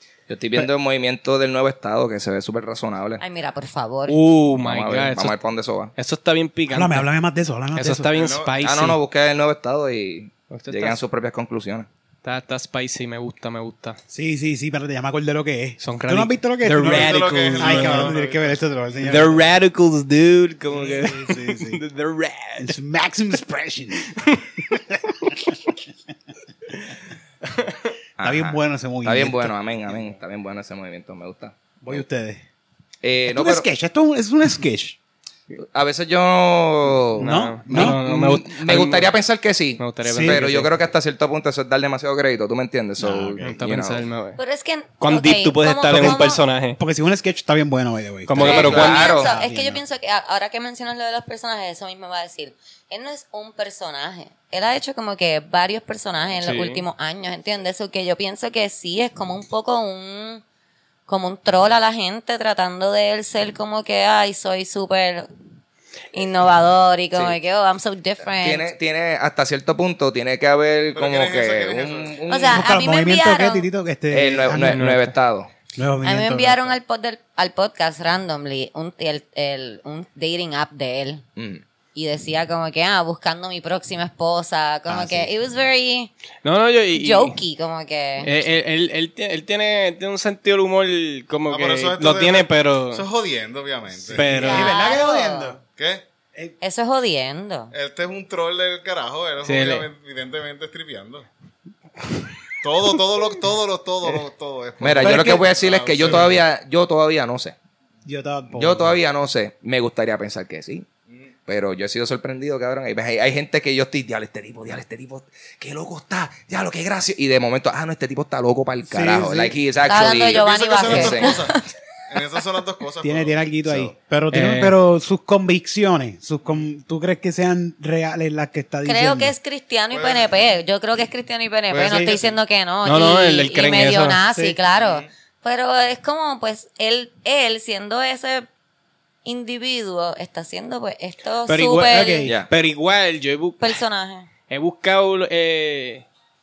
Yo estoy viendo el movimiento del nuevo estado que se ve súper razonable. Ay, mira, por favor. Uh, my vamos, a God. ver, vamos eso, a ver para dónde eso va. eso está bien picante. Háblame, háblame más de eso, háblame más eso de eso. está bien No, spicy. Ah, no, no, busqué el nuevo estado y Usted llegué está- a sus propias conclusiones. Está, está spicy, me gusta, me gusta. Sí, sí, sí, espérate, ya me acordé lo que es. Son ¿Tú no has radic- visto lo que es? The ¿Tú no has visto lo que es? Radicals. Ay, No, cabrón, no, tienes que ver esto, te lo voy a enseñar. The Radicals, dude. Como que. Sí, sí, sí. The Rad. It's maximum expression. Está bien Ajá. bueno ese Está movimiento. bien bueno, amén, amén. Está bien bueno ese movimiento, me gusta. Voy ustedes. Eh, es no, un pero sketch, esto es un- es un sketch. a veces yo... No, No, no, no, me gusta. Me gustaría pensar que sí. Me gustaría Sí. pensar. Pero que yo sí. creo que hasta cierto punto eso es dar demasiado crédito, ¿tú me entiendes? So, Ah, ok. Me gusta you know. pensar, me voy. Pero es que. ¿Cuán ok, deep tú puedes ¿cómo- estar en un cómo- personaje? Porque si es un sketch está bien bueno, by the way. Como que, Eh, pero yo ¿cuán- claro. pienso- es Bien, que yo ¿no? pienso que a- ahora que mencionas lo de los personajes, eso mismo va a decir. Él no es un personaje. Él ha hecho como que varios personajes en Sí. los últimos años, ¿entiendes? Eso que yo pienso que sí es como un poco un. Como un troll a la gente tratando de él ser como que, ay, soy súper innovador y como Sí. que, oh, I'm so different. Tiene, tiene, hasta cierto punto tiene que haber ¿Pero como quién es eso? que ¿Quién es un, eso? un- O sea, Busca a los mí me movimientos, enviaron- ¿qué, Titito? Este, Eh, el nuevo, ah, nue- no, nuevo estado. nuevo A mí me movimiento, enviaron claro. al, pod del- al podcast randomly un, el, el- un dating app de él. Mm. y decía como que, ah, buscando mi próxima esposa, como que, it was very No, no, yo. y- y- jokey, como que... Eh, Él, él- él tiene, él tiene- tiene un sentido del humor como Ah, que pero eso es- lo tiene, pero... Eso es jodiendo, obviamente. pero Claro. ¿Verdad que jodiendo? ¿Qué? Eso es jodiendo. Este es un troll del carajo, él es Sí, él es- obviamente- evidentemente estripeando. todo, todo, lo, todo, lo, todo, lo, todo. Es Mira, Pero yo es lo que que- voy a decir es que yo Ah, todavía, yo todavía no sé. Yo tampoco. Yo todavía no sé. Me gustaría pensar que sí. Mm. Pero yo he sido sorprendido, cabrón. Hay, hay- hay gente que yo estoy, diablo, este tipo, diablo, este tipo, qué loco está, diablo, qué gracioso. Y de momento, ah, no, este tipo está loco para el carajo. sí. Like, he's Está hablando actually- de Giovanni Pienso que son las Vázquez. dos cosas. En esas son las dos cosas. Tiene, pero- tiene algo ahí. So, Pero, tiene- Eh. pero sus convicciones, sus con- ¿tú crees que sean reales las que está diciendo? Creo que es cristiano y Puede ser. PNP. Yo creo que es cristiano y PNP. Puede no ser estoy que sí. diciendo que no. No, no, y, él- él y cree en medio eso. nazi, Sí. claro. Pero es como, pues, él, él siendo ese individuo, está haciendo, pues, esto Pero súper igual, ok, ya. pero igual, yo he, bu- personaje. he buscado... eh,